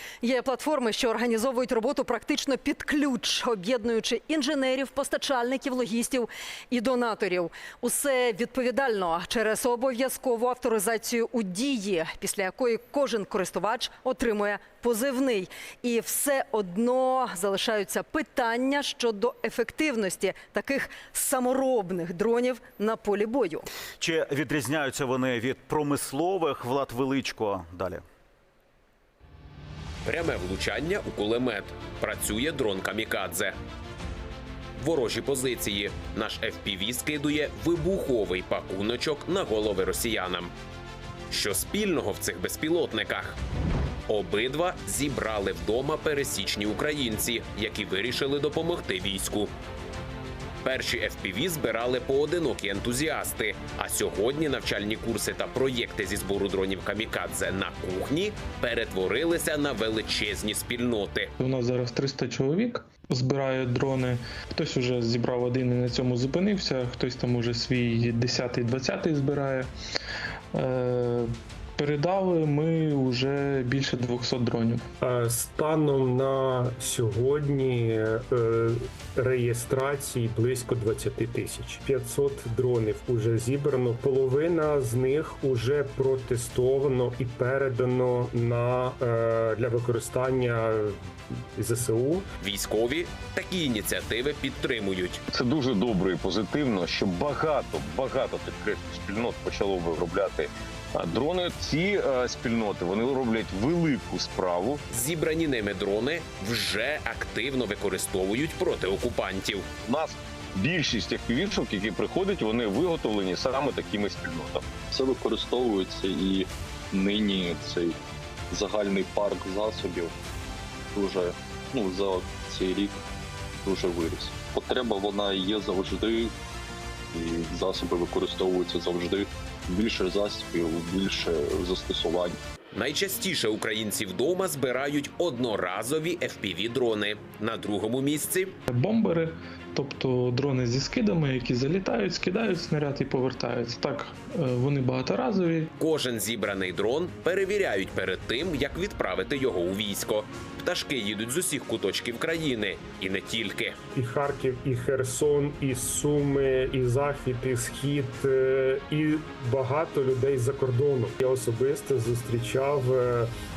Є платформи, що організовують роботу практично під ключ, об'єднуючи інженерів, постачальників, логістів і донаторів. Усе відповідально через обов'язкову авторизацію у дії, після якої кожен користувач отримує позивний. І все одно залишаються питання щодо ефективності таких саморобних дронів на полі бою. Чи відрізняються вони від промислових? Влад Величко далі. Пряме влучання у кулемет. Працює дрон камікадзе. Ворожі позиції. Наш FPV скидує вибуховий пакуночок на голови росіянам. Що спільного в цих безпілотниках? Обидва зібрали вдома пересічні українці, які вирішили допомогти війську. Перші FPV збирали поодинокі ентузіасти. А сьогодні навчальні курси та проєкти зі збору дронів камікадзе на кухні перетворилися на величезні спільноти. У нас зараз 300 чоловік збирають дрони. Хтось вже зібрав один і на цьому зупинився, хтось там уже свій 10-20 збирає. Uh. Передали ми вже більше 200 дронів. Е, Станом на сьогодні е, реєстрацій близько 20 тисяч. 500 дронів уже зібрано. Половина з них уже протестовано і передано на е, для використання ЗСУ. Військові такі ініціативи підтримують. Це дуже добре і позитивно, що багато багато підкреслю спільнот почало виробляти дрони. Ці е, спільноти вони роблять велику справу. Зібрані ними дрони вже активно використовують проти окупантів. У нас більшість тих півішок, які приходять, вони виготовлені саме такими спільнотами. це використовується і нині цей загальний парк засобів дуже ну за цей рік дуже виріс. Потреба вона є завжди, і засоби використовуються завжди. Більше засобів, більше застосувань. Найчастіше українці вдома збирають одноразові FPV-дрони. На другому місці Бомбери, тобто дрони зі скидами, які залітають, скидають снаряд і повертаються. Так, е, вони багаторазові, кожен зібраний дрон перевіряють перед тим, як відправити його у військо. Пташки їдуть з усіх куточків країни, і не тільки. І Харків, і Херсон, і Суми, і Захід, і Схід, е, і багато людей за кордоном. Я особисто зустрічав е,